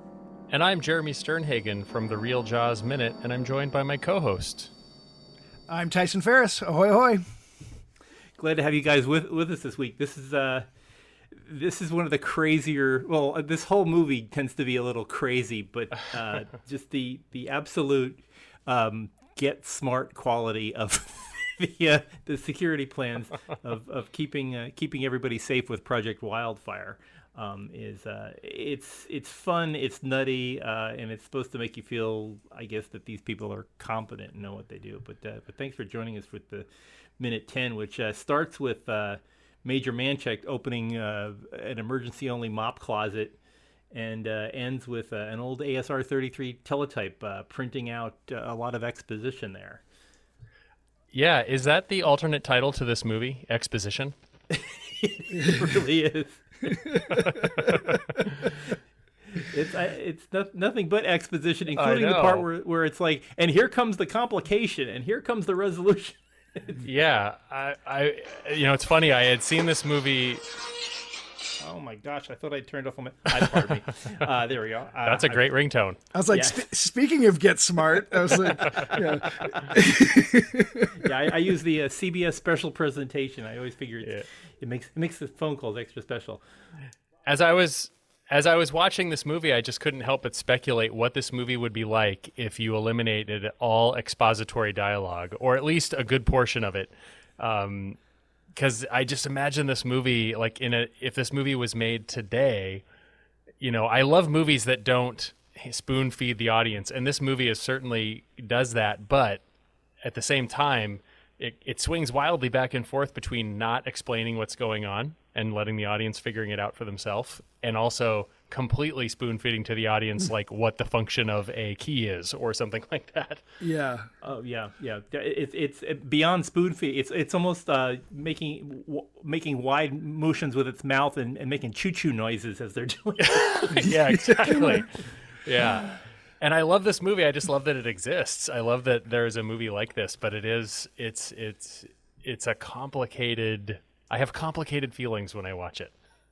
And I'm Jeremy Sternhagen from The Real Jaws Minute, and I'm joined by my co host. I'm Tyson Ferris. Ahoy, ahoy. Glad to have you guys with, with us this week. This is uh, this is one of the crazier. Well, uh, this whole movie tends to be a little crazy, but uh, just the the absolute um, get smart quality of the uh, the security plans of, of keeping uh, keeping everybody safe with Project Wildfire um, is uh, it's it's fun, it's nutty, uh, and it's supposed to make you feel, I guess, that these people are competent and know what they do. But uh, but thanks for joining us with the minute ten, which uh, starts with uh, Major Manchek opening uh, an emergency-only mop closet. And ends with an old ASR 33 teletype printing out a lot of exposition there. Yeah, is that the alternate title to this movie, Exposition? it really is. it's it's no, nothing but exposition, including the part where where it's like, and here comes the complication, and here comes the resolution. Yeah, I, I, you know, it's funny. I had seen this movie. Oh my gosh! I thought I turned off my. I, pardon me. Uh, there we go. Uh, That's a great I, ringtone. I was like, yes. sp- speaking of get smart, I was like, yeah. yeah, I, I, use the uh, CBS special presentation. I always figure yeah. it makes it makes the phone calls extra special. As I was as I was watching this movie, I just couldn't help but speculate what this movie would be like if you eliminated all expository dialogue, or at least a good portion of it. Um, because I just imagine this movie like in a if this movie was made today, you know, I love movies that don't spoon feed the audience, and this movie is certainly does that, but at the same time, it, it swings wildly back and forth between not explaining what's going on and letting the audience figuring it out for themselves, and also completely spoon feeding to the audience like what the function of a key is or something like that. Yeah. Oh yeah, yeah. It's it's beyond spoon feed. It's it's almost uh, making w- making wide motions with its mouth and, and making choo choo noises as they're doing. It. Yeah, exactly. yeah. And I love this movie. I just love that it exists. I love that there is a movie like this, but it is it's it's it's a complicated I have complicated feelings when I watch it.